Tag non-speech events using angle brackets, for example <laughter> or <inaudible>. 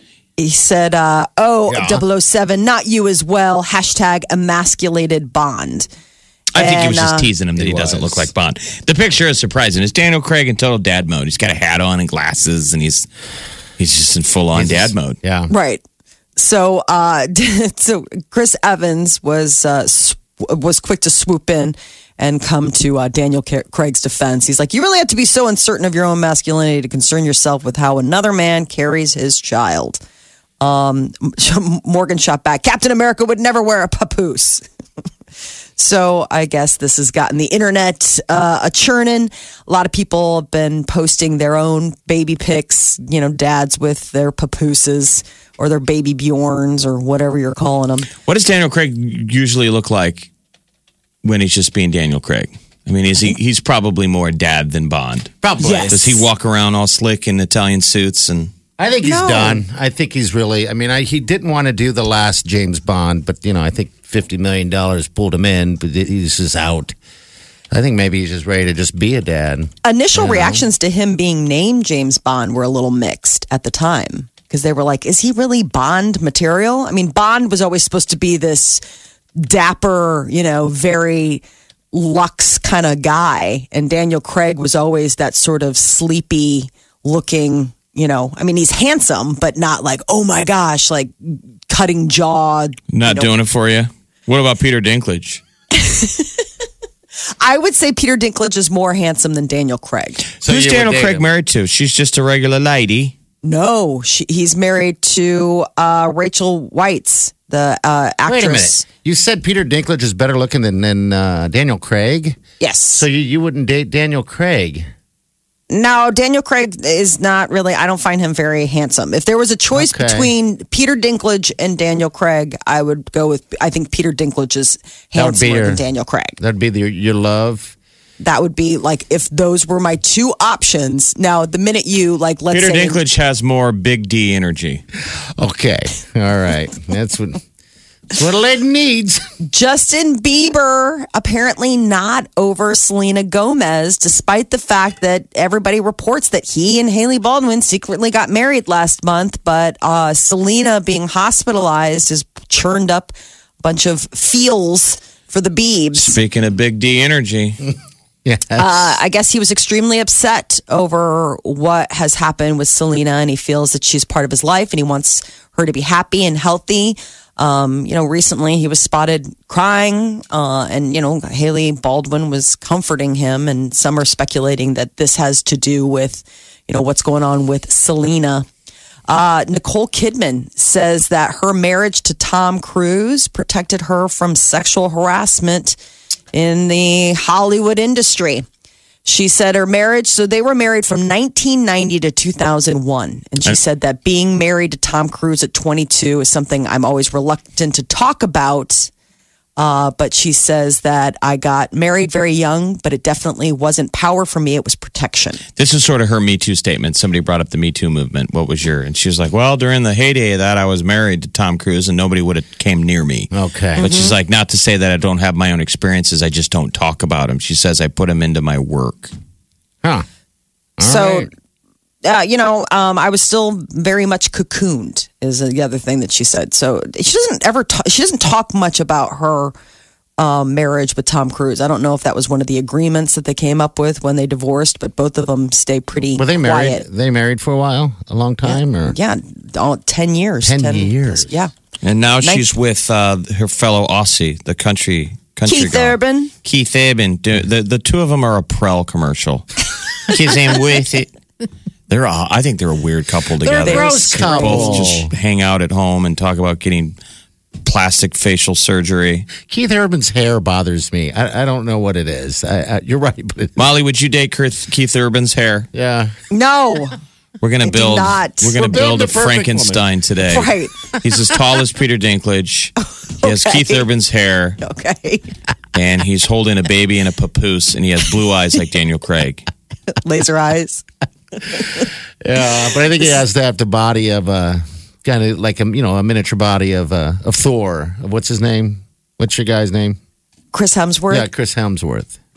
He said, uh, "Oh, Yeah. 007, not you as well." Hashtag emasculated Bond. I think he was And, just uh, teasing him that he, doesn't look like Bond. The picture is surprising. It's Daniel Craig in total dad mode. He's got a hat on and glasses, and he's he's just in full on dad mode. Yeah, Right. So, uh, <laughs> so Chris Evans was uh, sw- was quick to swoop in and come to uh, Daniel Ca- Craig's defense. He's like, "You really have to be so uncertain of your own masculinity to concern yourself with how another man carries his child." Um, <laughs> Morgan shot back. Captain America would never wear a papoose. So I guess this has gotten the internet uh, a churning. A lot of people have been posting their own baby pics, you know, dads with their papooses or their baby Bjorns or whatever you're calling them. What does Daniel Craig usually look like when he's just being Daniel Craig? I mean, is he? He's probably more dad than Bond. Probably. Yes. Does he walk around all slick in Italian suits and? I think he's No. done. I think he's really. I mean, I, he didn't want to do the last James Bond, but you know, I think fifty million dollars pulled him in, but he's just out. I think maybe he's just ready to just be a dad. Initial Yeah. reactions to him being named James Bond were a little mixed at the time because they were like, is he really Bond material? I mean, Bond was always supposed to be this dapper, you know, very luxe kind of guy. And Daniel Craig was always that sort of sleepy looking, you know, I mean, he's handsome, but not like, oh my gosh, like cutting jaw. Not doing it for you. What about Peter Dinklage? I would say Peter Dinklage is more handsome than Daniel Craig. Who's Daniel Craig married to? She's just a regular lady. No, she, he's married to uh, Rachel White's the uh, actress. Wait a minute. You said Peter Dinklage is better looking than, than uh, Daniel Craig. Yes. So you, you wouldn't date Daniel Craig. No, Daniel Craig is not really. I don't find him very handsome. If there was a choice Okay. between Peter Dinklage and Daniel Craig, I would go with. I think Peter Dinklage is That would be handsomer than your- Daniel Craig. That'd be the, your love. That would be like if those were my two options. Now, the minute you like, let's Peter say Dinklage has more Big D energy. Okay. <laughs> All right. That's what. That's what a lady needs. <laughs> Justin Bieber apparently not over Selena Gomez, despite the fact that everybody reports that he and Haley Baldwin secretly got married last month. But uh, Selena being hospitalized has churned up a bunch of feels for the Biebs. Speaking of Big <laughs> D energy, yes. Uh, I guess he was extremely upset over what has happened with Selena, and he feels that she's part of his life, and he wants her to be happy and healthy. Um, you know, recently he was spotted crying, uh, and you know Haley Baldwin was comforting him, and some are speculating that this has to do with you know what's going on with Selena. Uh, Nicole Kidman says that her marriage to Tom Cruise protected her from sexual harassment in the Hollywood industry. She said her marriage, so they were married from 1990 to 2001. And she I- said that being married to Tom Cruise at 22 is something I'm always reluctant to talk about. Uh, but she says that I got married very young, but it definitely wasn't power for me, it was protection. this is sort of her Me Too statement. Somebody brought up the Me Too movement. What was your? And she was like, "Well, during the heyday of that, I was married to Tom Cruise, and nobody would have came near me." But Okay. Mm-hmm. she's like, not to say that I don't have my own experiences. I just don't talk about them. She says I put them into my work. Huh. so uh, you know um, i was still very much cocooned is the other thing that she said so she doesn't ever ta- she doesn't talk much about her um, marriage with tom cruise i don't know if that was one of the agreements that they came up with when they divorced but both of them stay pretty Were they married? quiet. They married for a while, a long time, or yeah all, 10 years 10 years. yeah And now Nice. she's with uh, her fellow Aussie, the country country keith guy. urban Keith Urban. Do- The the two of them are a <laughs> Prel commercial. She's in with it. They're a, I think they're a weird couple They're together. a gross They both couple. just hang out at home and talk about getting plastic facial surgery. Keith Urban's hair bothers me. I, I don't know what it is. I, I, you're right, but it, Molly, would you date Keith Keith Urban's hair? yeah, no We're gonna I do build. not. We're gonna We're build building a the perfect Frankenstein woman. today. Right. He's as tall as Peter Dinklage. He has Okay. Keith Urban's hair, Okay. <laughs> and he's holding a baby in a papoose, and he has blue eyes like Daniel Craig. Laser eyes. Yeah, but I think he has to have the body of a kind of like a you know a miniature body of uh, of Thor. Of what's his name? What's your guy's name? Chris Hemsworth. Yeah, Chris Hemsworth.